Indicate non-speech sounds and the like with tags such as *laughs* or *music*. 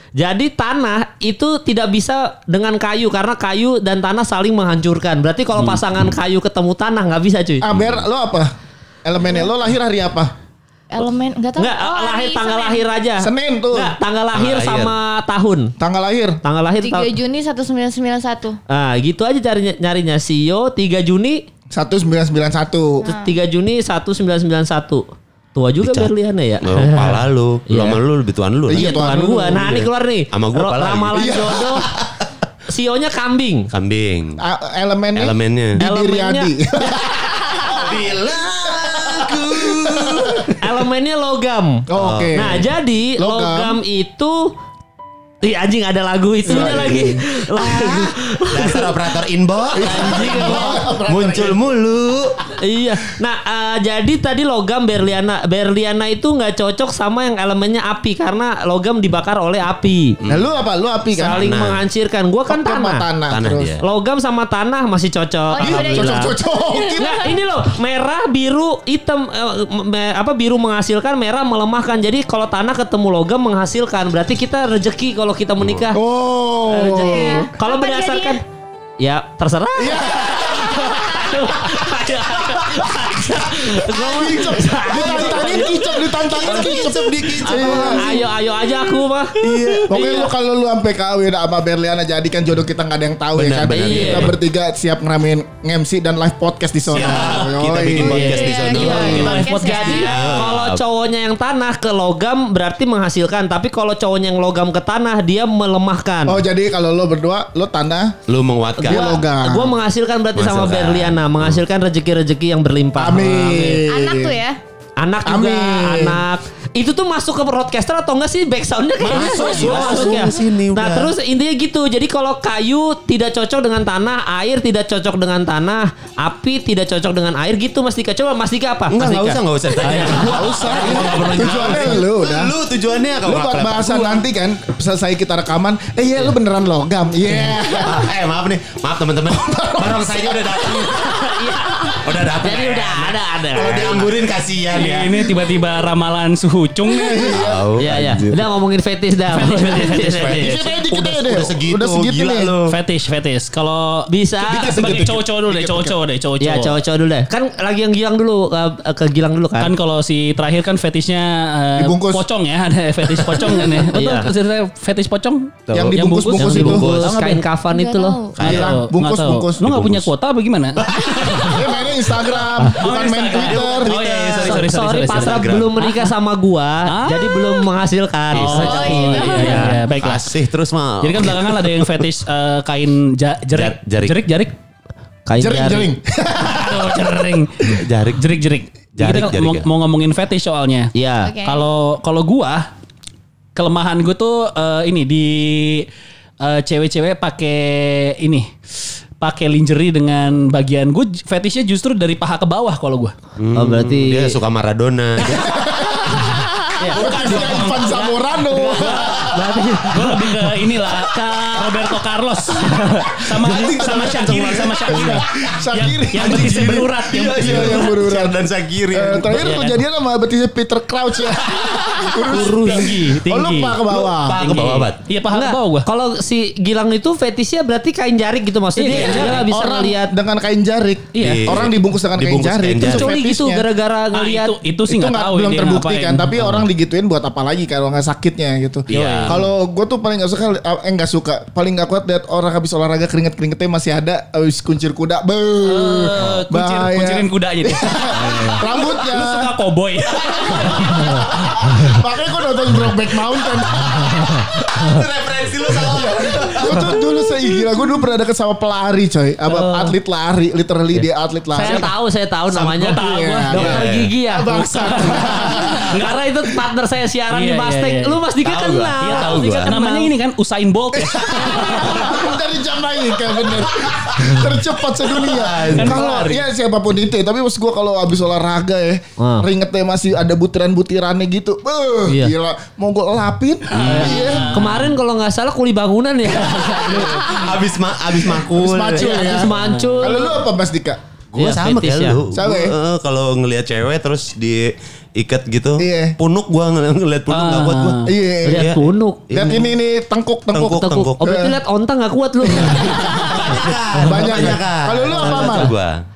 Jadi tanah itu tidak bisa dengan kayu karena kayu dan tanah saling menghancurkan. Berarti kalau pasangan kayu ketemu tanah nggak bisa cuy. Aber, lo apa? Elemennya lo lahir hari apa? Elemen nggak tahu. Nggak Oh, hari lahir tanggal Senin. lahir aja. Senin tuh. Nggak tanggal lahir lahir. sama tahun. Tanggal lahir. Tanggal lahir 3 tahun. Juni 1991. Ah, gitu aja carinya nyarinya Sio 3 Juni 1991. Ah. 3 Juni 1991. Tua juga Dicat. Berliana ya. Lo Pala lu, lu Iya. sama lu lebih tuan lu. Iya, Iya tuan tuan lu. gua. Nah, ini Iya. keluar nih. Sama gua Ro- pala lagi. Ramalan Iya. jodoh. Sionya kambing. Kambing. A- Elemennya. Elemennya. Didi Elemennya. Riyadi. Bila aku. Elemennya logam. Oh, *laughs* Oke. Nah, jadi Logam. logam, itu Ih anjing ada lagu Iya, itunya lagi. *laughs* Lagu. Dasar operator inbox. Anjing lo. Muncul mulu. iya. Nah, eh, jadi tadi logam Berliana Berliana itu nggak cocok sama yang elemennya api karena logam dibakar oleh api. Nah, lu apa? Lu api kan? Saling Tanah. menghancurkan. Gua kan Pakai sama tanah. tanah. Tanah terus. dia. Logam sama tanah masih cocok. Nah, Oh, iya, udah Alhamdulillah. Cocok-cocokin. Enggak, Nah, ini loh merah, biru, hitam eh, me- apa biru menghasilkan, merah melemahkan. Jadi kalau tanah ketemu logam menghasilkan, berarti kita rezeki kalau kita menikah. Oh. Iya. Rezeki. Kalau Apa berdasarkan ya *laughs* terserah. Kicep. Ditantangin kicep, ditantangin kicep, dikicep. Iya. ayo ayo aja aku mah. Iya. *laughs* Pokoknya lu kalau lu sampai kawin sama Berliana jadi kan jodoh kita nggak ada yang tahu ya Benar, kan. benar, Kita benar. bertiga siap ngeramein MC dan live podcast di sana. Siap. Kita Yoi. bikin podcast di Iya, sana. iya, Kita iya. live Podcast ya. podcast. Jadi kalau cowoknya yang tanah ke logam berarti menghasilkan, tapi kalau cowoknya yang logam ke tanah dia melemahkan. Oh jadi kalau lo berdua lo tanah Lu menguatkan. Gua- logam. Gua menghasilkan berarti sama Menghasilkan. Berliana, menghasilkan rezeki-rezeki yang berlimpah. Amin. Anak tuh ya. Anak juga, Amin. anak. Itu tuh masuk ke broadcaster atau enggak sih backsoundnya kayaknya Masuk, masuk, masuk ya. ke sini nah udah. terus intinya gitu. Jadi kalau kayu tidak cocok dengan tanah, air tidak cocok dengan tanah, api tidak cocok dengan air gitu Mas Dika. Coba Mas Dika apa? Enggak, Mas enggak Dika. usah, enggak usah. Tanya. Gak usah. ini Tujuannya lu udah. Iya. Lu tujuannya kalau Lu buat bahasan nanti kan selesai kita rekaman. Eh iya lu beneran logam. Iya. eh maaf nih, maaf *laughs* teman-teman. Barang saya udah datang. udah datang. Iya. Jadi udah ada ada. Kalau dianggurin kasihan ya. Iya. Ini tiba-tiba ramalan suhu cung nih. Iya iya. Udah ngomongin fetis dah. fetis, fetis. Dikit aja, dikit Udah, aja deh. udah segitu, Iya, Udah segitu gila nih. lu. Fetish, fetish. Kalau Bisa. kita sebagai cowok-cowok dulu deh, cowok-cowok deh, cowok-cowok. Iya cowok-cowok dulu deh. Kan lagi yang Gilang dulu ke, ke Gilang dulu kan. Kan kalau si terakhir kan fetishnya eh, Dibungkus. pocong ya, *laughs* ada fetish pocong kan *laughs* ya. Betul, Iya. ceritanya fetish pocong. Yang dibungkus-bungkus yang itu. dibungkus Tahu nggak, kain Ben? kafan Nggak itu loh. tahu. Nggak Hilang, tahu, Iya, bungkus, nggak tahu. bungkus. Lu nggak punya kuota apa *laughs* gimana? Dia mainnya Instagram, bukan main Instagram. Twitter. Oh iya, iya, sorry, Sorry, sorry, sorry, Pak Sra sorry. belum menikah sama gua, Ah. jadi belum menghasilkan. Oh, gitu. iya, iya, iya, baiklah. Kasih terus mau. Jadi kan belakangan ada yang fetish eh, kain ja- jerik. Ja- jarik. Jerik, *laughs* jarik. Kain Jering-jering. Aduh, jering. jarik. Jerik, jerik. Jarik, Kita kan jarik mau, ya. mau ngomongin fetish soalnya. Iya. Oke. Kalau kalau gua kelemahan gua tuh eh, ini di eh, cewek-cewek pakai ini pakai lingerie dengan bagian gua j- fetishnya justru dari paha ke bawah kalau gua. Oh berarti Dia suka *laughs* Maradona. Iya, Bukan dia Ivan Zamorano. berarti Gua lebih ke inilah ke Roberto Carlos sama sama Shakira Iya. sama Shakira. Shakiri. Yang betisnya berurat, yang Yang betisnya betisnya iya, yang berurat. dan Sakiri. Eh, terakhir Iya, kan? kejadian sama betisnya Peter Crouch ya. Kurus. Tinggi, Oh lu tinggi. pak ke bawah. Pak ke bawah bat. Iya paha ke Enggak, bawah gua. Kalau si Gilang itu fetishnya berarti kain jarik gitu maksudnya. Iya, Dia, iya. nggak bisa Orang- ngelihat Dengan kain jarik. Iya. Orang dibungkus dengan kain Dibungkus jarik. kain Itu jarik. coli gitu fetishnya. gara-gara Nah, ngelihat itu itu sih itu nggak nggak tahu ya belum dia terbukti ngapain. Hmm. kan tapi orang digituin buat apa lagi kalau nggak sakitnya gitu Iya. kalau gue tuh paling nggak suka eh nggak suka paling nggak kuat lihat orang habis olahraga keringet keringetnya masih ada habis kuncir kuda be Eh, kuncir, kuncirin kudanya *laughs* dia. rambutnya Lu *laughs* suka cowboy. makanya gue nonton Brokeback Mountain Referensi lu salah. gue tuh dulu saya gila gue dulu pernah deket sama pelari coy apa atlet lari literally dia atlet lari saya tahu, saya tahu namanya. Gua tahu gua. Iya. Dokter Iya. gigi ya. bangsa Karena itu partner saya siaran di Iya, iya, Bastek. iya. Lu Mas Dika Tahu gua. kenal. Iya tahu Mas Dika gua. kenal. Namanya ini kan Usain Bolt ya. *laughs* dari Jamaika bener tercepat sedunia Kan kalau lari. ya siapapun itu ya, tapi maksud gua kalau abis olahraga ya Hmm. ringetnya masih ada butiran-butirannya gitu Beuh, Iya. gila mau gue lapin iya Kemarin kalau nggak salah kuli bangunan ya. Abis ma abis makul. Abis macul ya Terus mancul. kalau lu apa Mas Dika Gue Iya, sama fetish ya. kayak lu. Sama Gua, ya? eh, Kalau ngelihat cewek terus diikat gitu. Iya. Punuk gue ngelihat punuk Ah. nggak kuat gue. iya Lihat Iya. punuk. lihat ini nih tengkuk tengkuk Tengkuk. Tekuk. Oh Eh. berarti lihat onta nggak kuat *laughs* lu. Banyak kan? ya? Kalau lu apa, Mal? Gue.